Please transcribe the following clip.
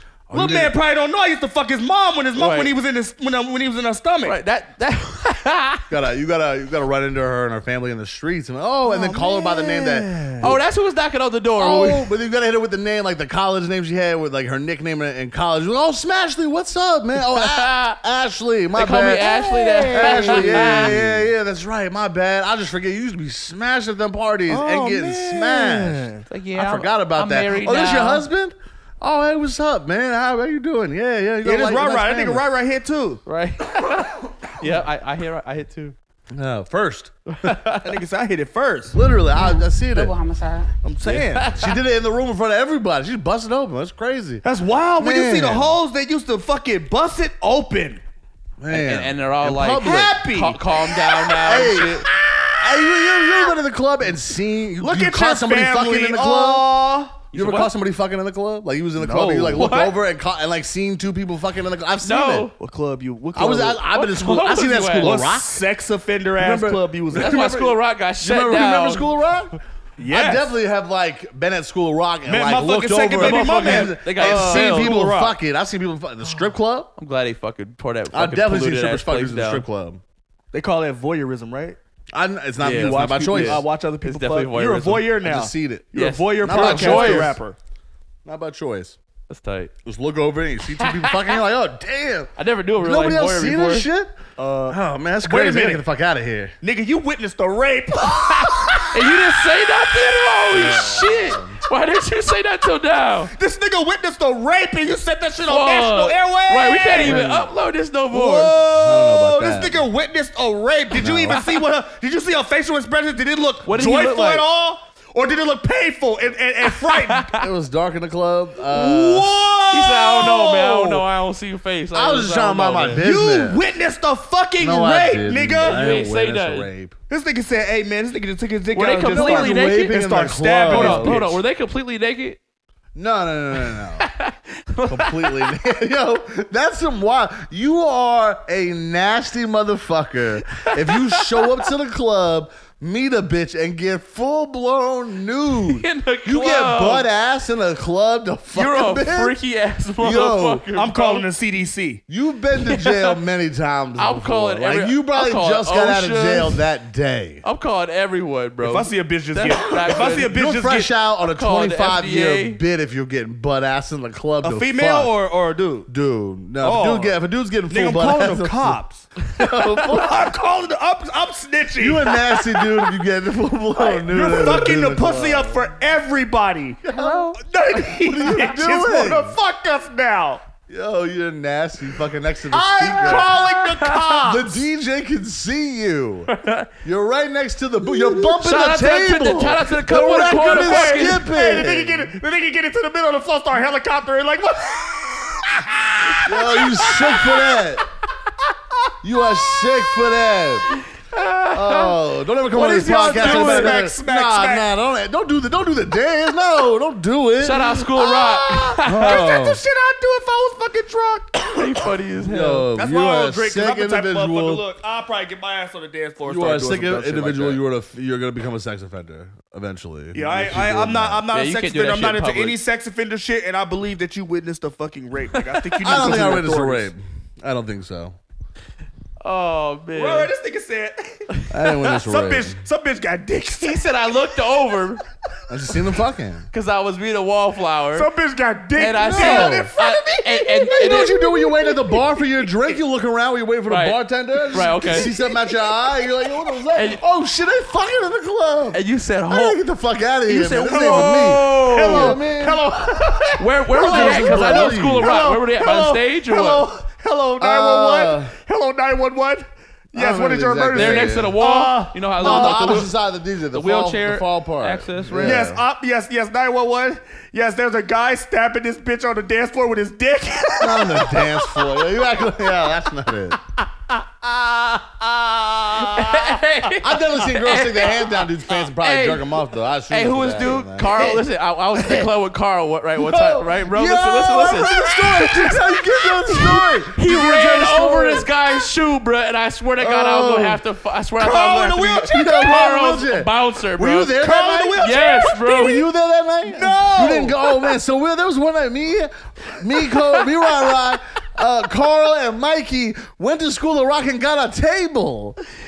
Little you man did- probably don't know. I used to fuck his mom when his mom Right. when he was in his when, when he was in her stomach. Right. That that. Gotta, you gotta, you gotta run into her and her family in the streets, and oh, and then call her by the name that. oh, that's who was knocking on the door. Oh, but you gotta hit her with the name, like the college name she had, with like her nickname in, in college. Oh, Smashley, what's up, man? Oh, A- Ashley, my They call me bad. Ashley, that's- Ashley, yeah, yeah, yeah, that's right. My bad. I just forget you used to be smashed at them parties and getting smashed. Oh, Like, yeah, I I'm- forgot about I'm that. married Oh, this your now. husband? Oh, hey, what's up, man? How, how you doing? Yeah, yeah. You Yeah, gotta this like the right, nice right. That nigga family. right, right here too. Right. yeah, I, I hear. I hit too. No, first. That nigga said I hit it first. Literally, I, I see it. homicide. I'm saying. She did it in the room in front of everybody. She's busted open. That's crazy. That's wild. When you see the Man. hoes, they used to fucking bust it open. Man. And, and they're all In like, public. Happy. Ca- calm down now. and Hey. shit. Hey, you, you, you ever been to the club and seen you, Look you at caught your somebody family. fucking in the club? Aw. you ever caught somebody fucking in the club? Like you was in the club and you like look What? over and caught and like seen two people fucking in the club. I've seen No. it. What club you? What I club was I, you- I've been in school. club I've seen was that you school at? of rock. sex offender ass Remember- club you was That's at? why School of Rock got You shut remember, down. remember School of Rock? Yes. I definitely have like been at School of Rock and Man, like motherfucking looked over second baby and, mama and, had- they got expelled. seen people School of Rock. fucking. I've seen people fucking the strip club. I'm glad they fucking tore that. Fucking I've definitely seen polluted strippers ass fucking place in the down. strip club. They call that voyeurism, right? I, it's not, Yeah. You it's not watch by people- choice. Yeah. I watch other people. It's definitely fuck. You're a voyeurism. voyeur I now. just seen it. You're Yes. a voyeur Not by podcaster choice. rapper. Not by choice. That's tight. Just look over and you see two people fucking. You're like, oh damn. I never knew a real Nobody life else voyeur seen before. Uh, this shit. oh man, that's crazy. I gotta minute. get the fuck out of here. Nigga, you witnessed a rape. And you didn't say nothing. Holy shit! Why didn't you say that till now? this nigga witnessed a rape, and you said that shit on Fuck. national airways. Right, we can't even upload this no more. Whoa! I don't know about This that. nigga witnessed a rape. Did you even see what her? Did you see her facial expression? Did it look What did he joyful look like? at all? Or did it look painful and, and, and frightened? It was dark in the club. Whoa! Uh, He said, I don't know, man. I don't know. I don't see your face. I was just trying to don't mind know, my man." business. You witnessed a fucking No, I rape, didn't. I nigga. didn't ain't say witness a that. rape. This nigga said, "Hey man, this nigga just took his dick Were out they and just completely started naked? raping In and the started club. stabbing Hold his on, hold on. bitch. Were they completely naked? No, no, no, no, no. Completely. Yo, that's some wild. You are a nasty motherfucker. If you show up to the club, meet a bitch, and get full blown nude. In the You get club. butt ass in a club to fuck You're a a bitch? freaky ass motherfucker. bro. I'm calling the CDC. You've been to jail many times. I'm before. calling Like every- you probably I'm calling just got out of OSHA. jail that day. I'm calling everyone, bro. If I see a bitch just That's get, not if I good. see a bitch You're just fresh get out on a call the 25 year FDA. bid if you're getting butt ass in the club. a to female fuck. or, or a dude, dude? No, if, a Oh. dude get, if a dude's getting full nigga, I'm butt ass, calling in the the- cops. I'm calling the. I'm, I'm snitching. You a nasty dude if you get full blown nude. in You're a- fucking in the club. pussy up for everybody. Hello? None of these bitches doing? wanna fuck us now. Yo, you're nasty. Fucking next to the I'm speaker. calling the cops. the DJ can see you. You're right next to the booth. You're bumping Shout out to the the- table. shout out to the couple in the record corner is fucking- skipping. Hey, the nigga get it. The nigga get into the middle of the floor, start helicopter, and like what? Yo, you sick for that. You are sick for that. Oh, don't ever come What on is this y'all podcast. doing? and be Smack, like, smack, nah, smack. nah, don't, don't do the don't do the dance. No, don't do it. Oh. Shout out School Rock. Ah! Is that the shit I'd do if I was fucking drunk? They funny as hell. Yo, That's you why I are a don't drink. Cause sick I'm the type of individual. motherfucker. Look, I'll probably get my ass on the dance floor. and you start are a doing sick some dumb shit like individual. that. you are a, you're gonna become a sex offender eventually. Yeah, I, I, I'm not. I'm not Yeah, a you sex can't do that offender. I'm shit in not into public. any sex offender shit, and I believe that you witnessed a fucking rape. Like, I think you. Need I don't to think go I to read this a authorities. rape. I don't think so. Oh man. Bro, this nigga said I didn't win this a some rape. bitch. Some bitch got dick. Some he said I looked over I just seen them fucking. because I was being a wallflower. bitch got dick. and I No. said, in front of me. And, and- You and know then- what you do when you're waiting at the bar for your drink? You look around, when you're waiting for the Right. bartender. Right, okay. See something out your eye. You're like, what was that? And- oh shit, they fucking in the club. and you said, I gotta get "Hold." the fuck out of here. said, man. This ain't for me. "Whoa." Hello. Where where were they at? Because I know School of Rock. Where were they at? By the stage or hello, what? Hello, 911. Uh, hello, 911. Yes, don't what know is your the exact emergency? They're Yeah, next to the yeah. wall. Uh, you know how On the long opposite side of the DJ, the, fall- wheelchair the fall part. access, right? Yes, up. Yes, yes, 911. Yes, there's a guy stabbing this bitch on the dance floor with his dick. Not on the dance floor. Yeah, you act like- yeah, that's not it. Uh, I've never seen girls stick their hands down dudes' pants and probably Hey. jerk them off though. I assume Hey, who for was that, dude? man. Carl, listen, I, I was in the club with Carl, what, right? One time, right, bro? listen, listen, listen. how you get that story. He ran that over story. this guy's shoe, bro, and I swear to God, I was gonna have to. fu- I swear I Carl thought I in was the gonna have to be- wheelchair? Oh. Carl in the Carl's wheelchair. bouncer, bro. Were you there Carl that in the night? wheelchair? Yes, bro. Were you there that night? No. You didn't go. Oh man. So we, there was one night. Me, me, Co, me, Ron, uh, Carl, and Mikey went to school of rock and got a table.